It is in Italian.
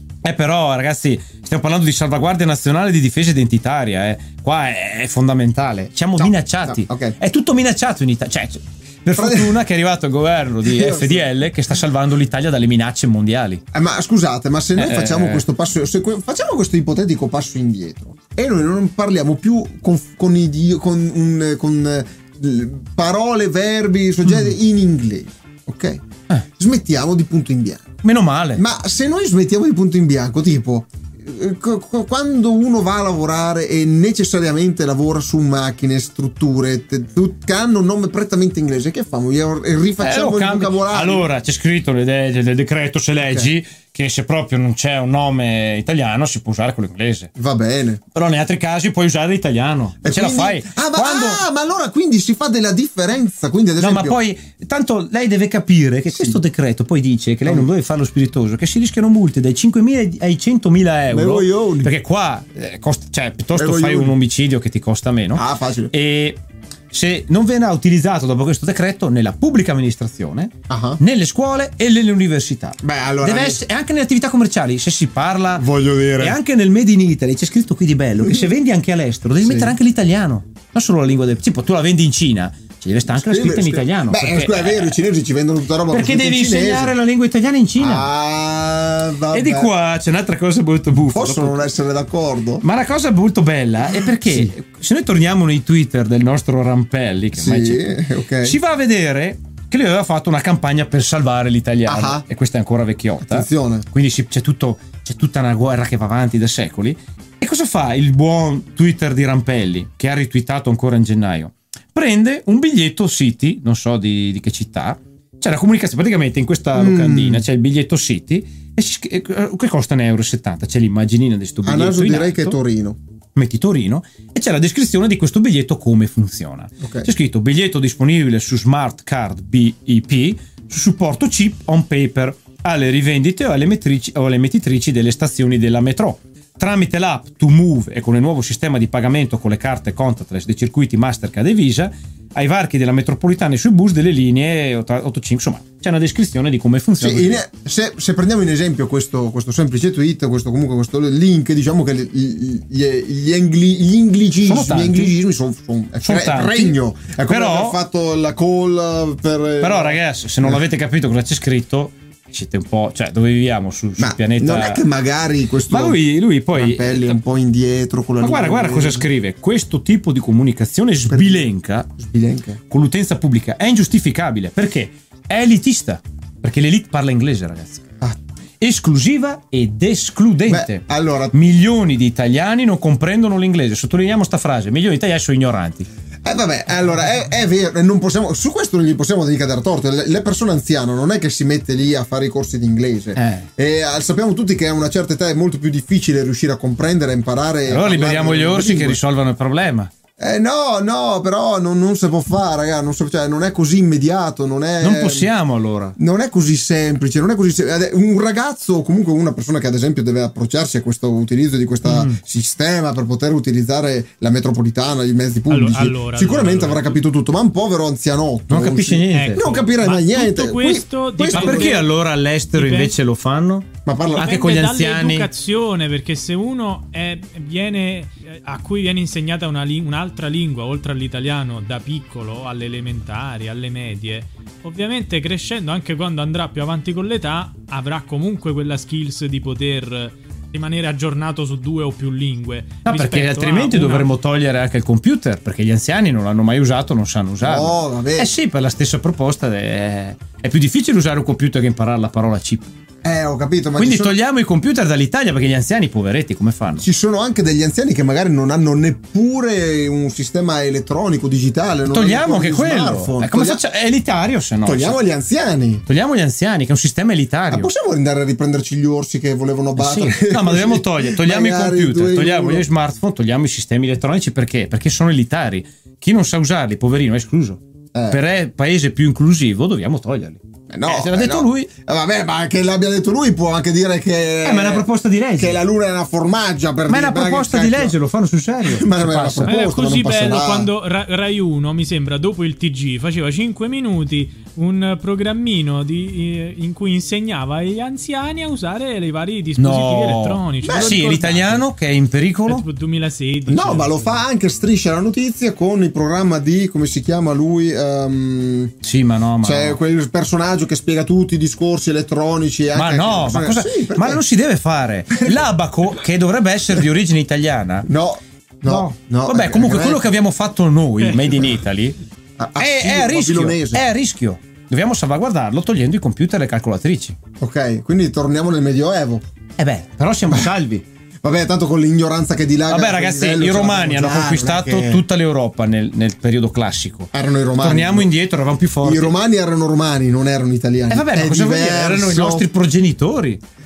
Eh però ragazzi, stiamo parlando di salvaguardia nazionale e di difesa identitaria. Eh. Qua è, è fondamentale. Siamo No, minacciati. no, ok. È tutto minacciato in Italia. Cioè, c- per Fra- fortuna che è arrivato il governo di Io FDL che sta salvando l'Italia dalle minacce mondiali. Eh, ma scusate, ma se noi Eh. facciamo questo passo, se que- facciamo questo ipotetico passo indietro e noi non parliamo più con, con, idi- con un, eh, con, eh, l- parole, verbi, soggetti Mm. in inglese, ok? Eh. Smettiamo di punto in bianco. Meno male. Ma se noi smettiamo di punto in bianco, tipo eh, co- co- quando uno va a lavorare e necessariamente lavora su macchine, strutture te- tut- che hanno un nome prettamente inglese, che famo? Gli or- Eh, lo Rifacciamo il cambi- vocabolario. Allora c'è scritto nel, nel decreto, se leggi, che se proprio non c'è un nome italiano si può usare quello inglese. Va bene. Però nei altri casi puoi usare l'italiano. E ce quindi- la fai. Ah ma, Quando- ah, ma allora quindi si fa della differenza. Quindi ad No, esempio, ma poi tanto lei deve capire che questo decreto poi dice che lei non deve farlo spiritoso, che si rischiano multe dai 5.000 ai 100.000 Ma i euro. coglioni. Perché qua eh, costa, cioè, piuttosto Ma i fai coglioni. un omicidio che ti costa meno. Ah, facile. E se non verrà utilizzato dopo questo decreto nella pubblica amministrazione, Ah. nelle scuole e nelle università. Beh, allora- Deve essere- e anche nelle attività commerciali, se si parla. Voglio dire. E anche nel Made in Italy c'è scritto qui di bello che se vendi anche all'estero devi Sì. mettere anche l'italiano, non solo la lingua del. Tipo, tu la vendi in Cina, ci deve stare anche la Scrive- scritta in scrive- italiano. Beh, perché- scusa, è vero, i cinesi ci vendono tutta roba. Perché scritta in devi cinese. insegnare la lingua italiana in Cina. Ah, vabbè. e di qua c'è un'altra cosa molto buffa. Posso dopo- non essere d'accordo? Ma la cosa molto bella è perché Sì. se noi torniamo nei Twitter del nostro Rampelli, che ormai Sì, c'è, ok. si va a vedere che lui aveva fatto una campagna per salvare l'italiano Ah. e questa è ancora vecchiotta. Attenzione. Quindi si- c'è, tutto- c'è tutta una guerra che va avanti da secoli. E cosa fa il buon Twitter di Rampelli, che ha ritweetato ancora in gennaio? Prende un biglietto City, non so di, di che città, c'è la comunicazione, praticamente in questa Mm. locandina c'è il biglietto City e si sch- e- che costa 1,70 euro, c'è l'immaginina di sto A biglietto. naso in direi che è alto Torino. metti Torino e c'è la descrizione di questo biglietto come funziona. Ok. C'è scritto biglietto disponibile su Smart Card BEP su supporto chip on paper alle rivendite o alle, metrici- o alle emettitrici delle stazioni della metro. Tramite l'app To Move e con il nuovo sistema di pagamento con le carte contactless dei circuiti Mastercard e Visa ai varchi della metropolitana e sui bus delle linee 85, insomma, c'è una descrizione di come funziona. Sì, in- se, se prendiamo in esempio questo, questo semplice tweet, questo comunque questo link, diciamo che le- gli, gli angli- gli Sono anglicismi, tanti. gli anglicismi sono, sono, è Sono tre- tanti. regno. È come Però- aver fatto la call per. eh, Però ragazzi, se non avete capito cosa c'è scritto, siete un po', cioè, dove viviamo sul, sul ma pianeta non è che magari questo. Ma lui- lui poi- Rampelli è un po' indietro con la Ma guarda, lingua guarda cosa inglese. scrive. Questo tipo di comunicazione sbilenca Sbilenca. con l'utenza pubblica è ingiustificabile perché è elitista. Perché l'elite parla inglese, ragazzi. Ah, Esclusiva ed escludente. Beh, allora- milioni di italiani non comprendono l'inglese. Sottolineiamo sta frase: milioni di italiani sono ignoranti. Eh vabbè, allora è, è vero, non possiamo, su questo non gli possiamo mica dar torto. Le, le persone anziane non è che si mette lì a fare i corsi di inglese. Eh. E ah, sappiamo tutti che a una certa età è molto più difficile riuscire a comprendere, a imparare. e Allora parlare liberiamo le gli nuove orsi che lingue. risolvano il problema. Eh no, no, però non, non si può fare, raga, non, si- cioè, non è così immediato, non è. Non possiamo allora. Ehm, Non è così semplice, non è così sem- Ade- Un ragazzo o comunque una persona che ad esempio deve approcciarsi a questo utilizzo di questo Mm. sistema per poter utilizzare la metropolitana, i mezzi pubblici, Allora, allora, sicuramente allora. avrà capito tutto, ma un povero anzianotto. Non capisce si- eh, niente. Non capirei Ecco. Ma mai niente. tutto questo Qui- dipende- Ma perché allora all'estero Dipende- invece lo fanno? Ma parla Anche con gli Dipende anziani. dall'educazione, perché se uno è- viene, eh, a cui viene insegnata una lin- un'altra lingua oltre all'italiano da piccolo, alle elementari, alle medie, ovviamente crescendo anche quando andrà più avanti con l'età, avrà comunque quella skills di poter rimanere aggiornato su due o più lingue. No, perché rispetto a altrimenti una- dovremmo togliere anche il computer, perché gli anziani non l'hanno mai usato, non sanno usarlo. No, Oh, vabbè. Eh sì, per la stessa proposta è, è più difficile usare un computer che imparare la parola chip. Eh, ho capito, ma Quindi ci sono, togliamo i computer dall'Italia perché gli anziani, poveretti, come fanno? ci sono anche degli anziani che magari non hanno neppure un sistema elettronico digitale, non hanno togliamo neppure anche gli quello. smartphone. Eh, come Toglia- faccia- È elitario se no. Togliamo gli Ah, anziani. Togliamo gli anziani, che è un sistema Ma elitario. possiamo andare a riprenderci gli orsi che volevano Eh sì. battere? No, ma dobbiamo togliere, togliamo i Magari computer, due togliamo euro. gli smartphone, togliamo i sistemi elettronici perché? Perché sono elitari. Chi non sa usarli, poverino, è escluso. Eh. Per eh, paese più inclusivo dobbiamo toglierli. Eh no, Eh, se l'ha eh detto no. lui, Eh, vabbè, ma che l'abbia detto lui può anche dire che. Eh, ma è una proposta di legge. Che la luna è una formaggia per ma è dire, una che proposta di cacchio. legge, lo fanno sul serio. Ma Se non è una passa. proposta. Era posto, ma Eh, così non passa bello là. quando Ra- Rai 1, mi sembra, dopo il TG faceva 5 minuti un programmino di- eh, in cui insegnava agli anziani a usare i vari dispositivi elettronici. Beh, Ve lo sì, è ricordate? l'italiano che è in È pericolo. tipo 2016. No, ma lo fa anche Striscia la notizia con il programma di. come si chiama lui? ehm, Sì, ma no, ma. cioè, no. quel personaggio che spiega tutti i discorsi elettronici. e Ma anche- no, ma, persone- cosa- cioè, Sì, perché? ma non si deve fare. L'abaco, che dovrebbe essere di origine italiana. No, no, no. Vabbè, comunque Eh, quello che abbiamo fatto noi, Eh, Made in Italy, Ah, ah, è, sì, è a rischio. babilonese. È a rischio. Dobbiamo salvaguardarlo togliendo i computer e le calcolatrici. Ok, quindi torniamo nel Medioevo. Eh beh, però siamo salvi. Vabbè, tanto con l'ignoranza che dilaga. a Vabbè, quel ragazzi, livello i ce la romani hanno possiamo usare, conquistato non è che- tutta l'Europa nel, nel periodo classico. Erano i romani. Torniamo indietro, eravamo più forti. I romani erano romani, non erano italiani. E Eh, vabbè, È ma cosa vuol dire? diverso. Erano i nostri progenitori.